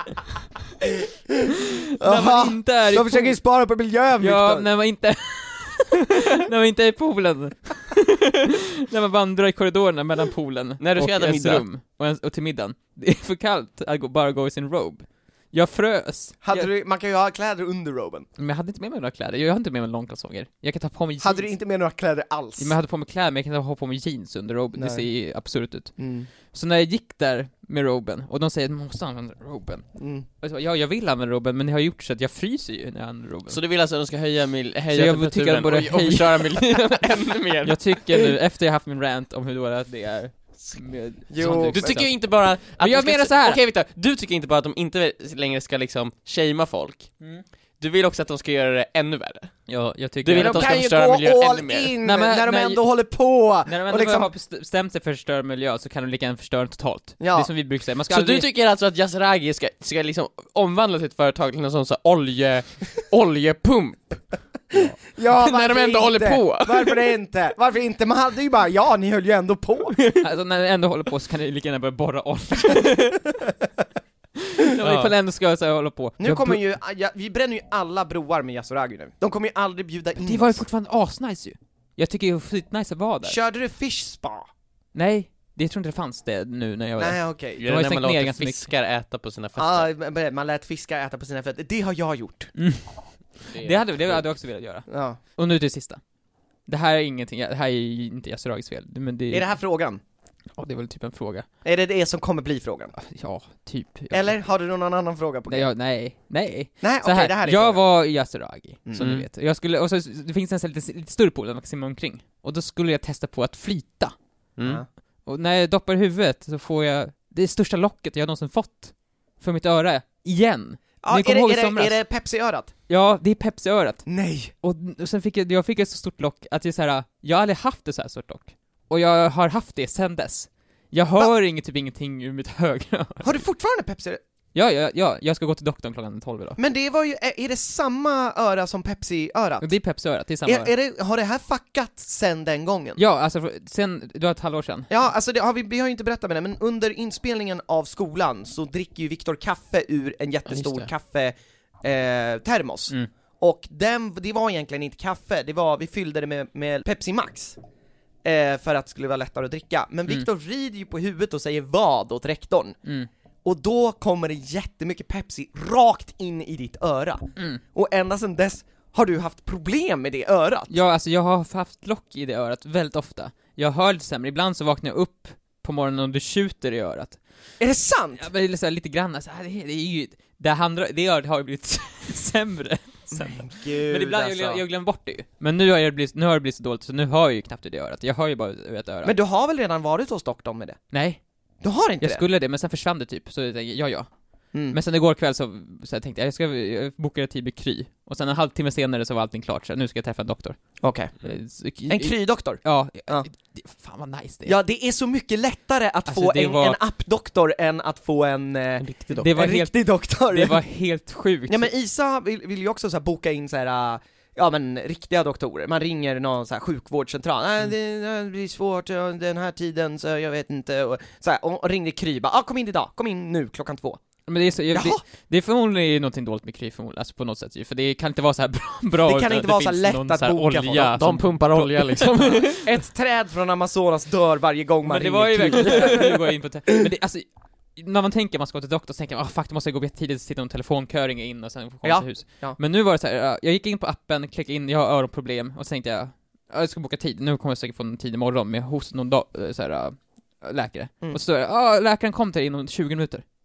när Jaha, man inte är i De försöker ju pool- spara på miljön Ja, Viktor. när man inte... när man inte är i poolen. när man vandrar i korridorerna mellan poolen När du ska och äta ens middag. rum och, ens, och till middagen. Det är för kallt att gå, bara gå i sin robe. Jag frös. Hade jag, du, man kan ju ha kläder under roben. Men jag hade inte med mig några kläder, jag har inte med mig långkalsonger. Jag kan ta på mig jeans. Hade du inte med några kläder alls? Ja, Men jag hade på mig kläder, men jag kan inte ha på mig jeans under roben, det Nej. ser ju absurt ut. Mm. Så när jag gick där med roben, och de säger att man måste använda roben. Mm. Och jag sa, ja, jag vill använda roben, men det har gjort så att jag fryser ju när jag använder roben. Så du vill alltså att de ska höja, mil- höja Så jag temperaturen tycker att de borde och, och höja- förstöra miljön ännu mer? Jag tycker nu, efter jag haft min rant om hur dåligt det är med Jo, sånt Du liksom. tycker ju inte bara att Men jag de ska- menar så här. Okej Viktor, du tycker inte bara att de inte längre ska liksom shamea folk Mm. Du vill också att de ska göra det ännu värre Ja, jag tycker... Du vill Men att de de ska kan ju gå förstöra miljön all ännu mer. in Nej, men- när de nej, ändå håller på! När de och ändå liksom- har bestämt sig för att förstöra miljö så kan de lika gärna förstöra den totalt. Ja. Det är som vi brukar säga, man ska Så aldrig... du tycker alltså att Yasuragi ska, ska liksom omvandla sitt företag till någon sån så här olje, oljepump? Ja, När de varför ändå håller inte? på. Varför inte? Varför inte? Man hade ju bara, ja ni höll ju ändå på! Alltså när den ändå håller på så kan den lika gärna börja borra olja. ja. Ifall den ändå ska så här, hålla på. Nu Jag kommer bro- ju, ja, vi bränner ju alla broar med Yasuragi nu. De kommer ju aldrig bjuda in Det var ju oss. fortfarande asnice ju. Jag tycker det är skitnice att vara där. Körde du fish spa? Nej, det jag tror inte det fanns det nu när jag var där. Nej okej. Det är har ju när stängt man ner låter ganska mycket. Ah, fiskar äta på sina fester Ja, men man lät fiskar äta på sina fötter. Det har jag gjort. Det hade, det hade jag också velat göra. Ja. Och nu till det sista. Det här är ingenting, det här är ju inte Yasuragis fel, men det, Är det här frågan? ja, det är väl typ en fråga. Är det det som kommer bli frågan? Ja, typ. Jag- Eller har du någon annan fråga på Nej, gång? jag, nej, nej. Nej, Så okej här, det här är jag frågan. var i Yasuragi, Mm. som du Mm. vet. Jag skulle, och så det finns en sån här lite, lite större pool där man kan simma omkring. Och då skulle jag testa på att flyta. mm. Ja. Och när jag doppar huvudet så får jag det största locket jag någonsin fått. För mitt öra. Igen. Ja, Ni är, kommer det, ihåg i är, det, somras? är det Pepsi-örat? Ja, det är Pepsi-örat. Nej! Och, och sen fick jag, jag fick ett så stort lock att jag såhär, jag har aldrig haft ett så här stort lock. Och jag har haft det sen dess. Jag hör inget, typ ingenting ur mitt högra Har du fortfarande pepsi ja, ja, ja, jag ska gå till doktorn klockan 12 idag. Men det var ju, är, är det samma öra som Pepsi-örat? Och det är Pepsi-örat, det är samma. Är, är det, har det här fuckat sen den gången? Ja, alltså sen, det var ett halvår sedan. Ja, alltså det har vi, vi har ju inte berättat med det, men under inspelningen av skolan så dricker ju Viktor kaffe ur en jättestor Ja, kaffe eh, termos. Mm. Och den, det var egentligen inte kaffe, det var, vi fyllde det med, med Pepsi Max. Eh, för att det skulle vara lättare att dricka. Men Mm. Viktor vrider ju på huvudet och säger vad åt rektorn. Mm. Och då kommer det jättemycket Pepsi rakt in i ditt öra. Mm. Och ända sedan dess har du haft problem med det örat. Ja, alltså jag har haft lock i det örat väldigt ofta. Jag hör lite sämre, ibland så vaknar jag upp på morgonen och det tjuter i örat. Är det sant? Ja, men det är så här, lite grann, alltså, det, det är ju, det andra, det örat har ju blivit sämre. sämre. Gud, Men ibland, alltså. jag, glöm- jag glömmer bort det ju. Men nu har, jag blivit, nu har det blivit så dåligt så nu hör jag ju knappt ur det örat, jag hör ju bara ur ett öra. Men du har väl redan varit hos doktorn med det? Nej, Du har inte jag det? skulle det men sen försvann det typ, så jag tänkte, ja ja. Mm. Men sen igår kväll så, så jag tänkte jag, jag ska jag bokade tid med Kry. Och sen en halvtimme senare så var allting klart, så nu ska jag träffa en doktor. Okej. Eh, så- En krydoktor? Ja, Ja. det- Fan vad nice det är. Ja, det är så mycket lättare att Alltså, få det en, var- en appdoktor än att få en, eh, riktig det, var en helt, riktig doktor. det var helt sjukt. Ja men Isa vill, vill ju också så här boka in så här. äh, Ja men riktiga doktorer, man ringer någon så här sjukvårdscentral, nej det, det blir svårt ja, den här tiden så jag vet inte, och, så här, och, och ringde Kry bara, ah, kom in idag, kom in nu klockan två. Men det är så, jag, det, Jaha! det är förmodligen ju någonting dåligt med Kry förmodligen, alltså på något sätt ju, för det kan inte vara så här bra, bra Det kan utan inte vara så finns lätt någon att så här boka folk. olja De som- pumpar olja liksom Ett träd från Amazonas dör varje gång man Men ringer det var ju Kry. verkligen, nu går jag in på te- men det, alltså, när man tänker att man ska gå till doktorn så tänker man ah fuck, då måste jag gå upp tidigt, sitta i någon telefonköring in och sen få komma Ja, till hus. ja. Men nu var det så här, ja, jag gick in på appen, klickade in, jag har öronproblem, och så tänkte jag, ja, jag ska boka tid, nu kommer jag säkert få en tid imorgon med hos någon da- eh, så här, eh, läkare. Mm. Och så står det, ah läkaren kom till dig inom 20 minuter.